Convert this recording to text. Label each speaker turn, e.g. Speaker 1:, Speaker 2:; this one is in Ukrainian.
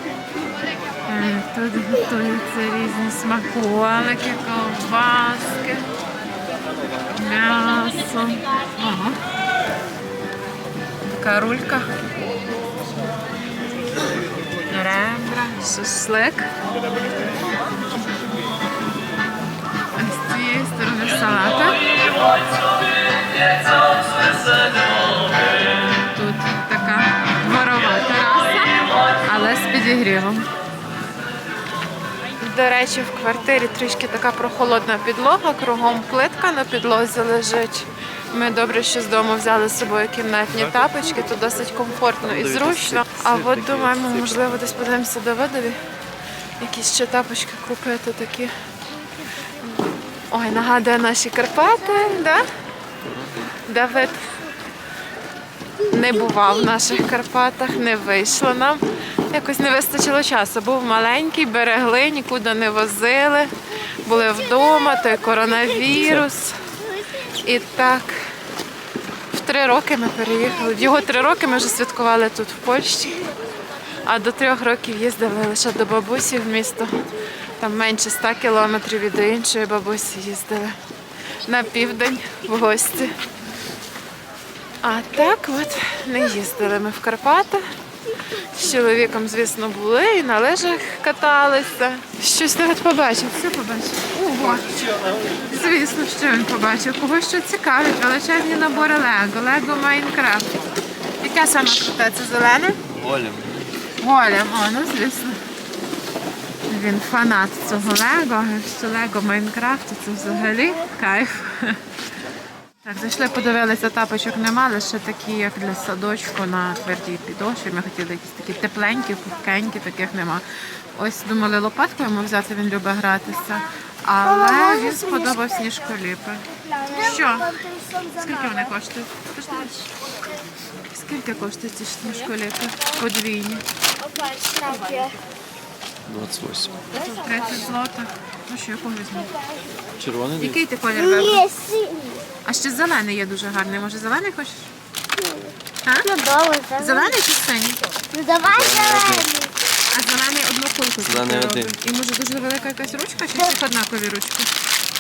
Speaker 1: Тут готуються різні смаколики, ковбаски, м'ясо. Ага. Така рулька. Ребра, шашлик. А з цієї сторони салата. Тут така дворова тераса, але з підігрівом. До речі, в квартирі трішки така прохолодна підлога, кругом плитка на підлозі лежить. Ми добре, що з дому взяли з собою кімнатні тапочки, то досить комфортно і зручно. А от думаємо, можливо, десь подивимося Давидові. Якісь ще тапочки купити такі. Ой, нагадує наші Карпати, да? Давид не бував в наших Карпатах, не вийшло нам. Якось не вистачило часу. Був маленький, берегли, нікуди не возили. були вдома, той коронавірус. І так, в три роки ми переїхали. Його три роки ми вже святкували тут, в Польщі. А до трьох років їздили лише до бабусі в місто. Там менше 100 кілометрів до іншої бабусі їздили на південь в гості. А так от не їздили ми в Карпати. З чоловіком, звісно, були і на лижах каталися. Щось навіть побачив. Все побачив. Ого. Звісно, що він побачив. Кого що цікавить, величезні набори Лего, Лего Майнкрафт. Яке саме круте? Це зелене?
Speaker 2: Голем.
Speaker 1: Голем, о, ну звісно. Він фанат цього Лего. Що Лего Майнкрафт це взагалі кайф. Так, зайшли, подивилися, тапочок нема, лише такі, як для садочку на твердій підошві. Ми хотіли якісь такі тепленькі, пухкенькі, таких нема. Ось думали лопатку йому взяти, він любить гратися. Але він сподобав сніжколіпи. Що? Скільки вони коштують? Скільки коштують ці сніжколіпи? Подвійні.
Speaker 2: 28.
Speaker 1: 30 злотих. Ну що, яку візьму?
Speaker 2: Червоний
Speaker 1: Який ти колір вибрав?
Speaker 3: Є синій.
Speaker 1: А ще зелений є дуже гарний. Може зелений хочеш? А?
Speaker 3: Ну добре, зелений.
Speaker 1: Зелений чи синій?
Speaker 3: Ну давай зелений.
Speaker 1: А зелений одну кульку
Speaker 2: Зелений один.
Speaker 1: І може дуже велика якась ручка, чи всіх однакові ручки?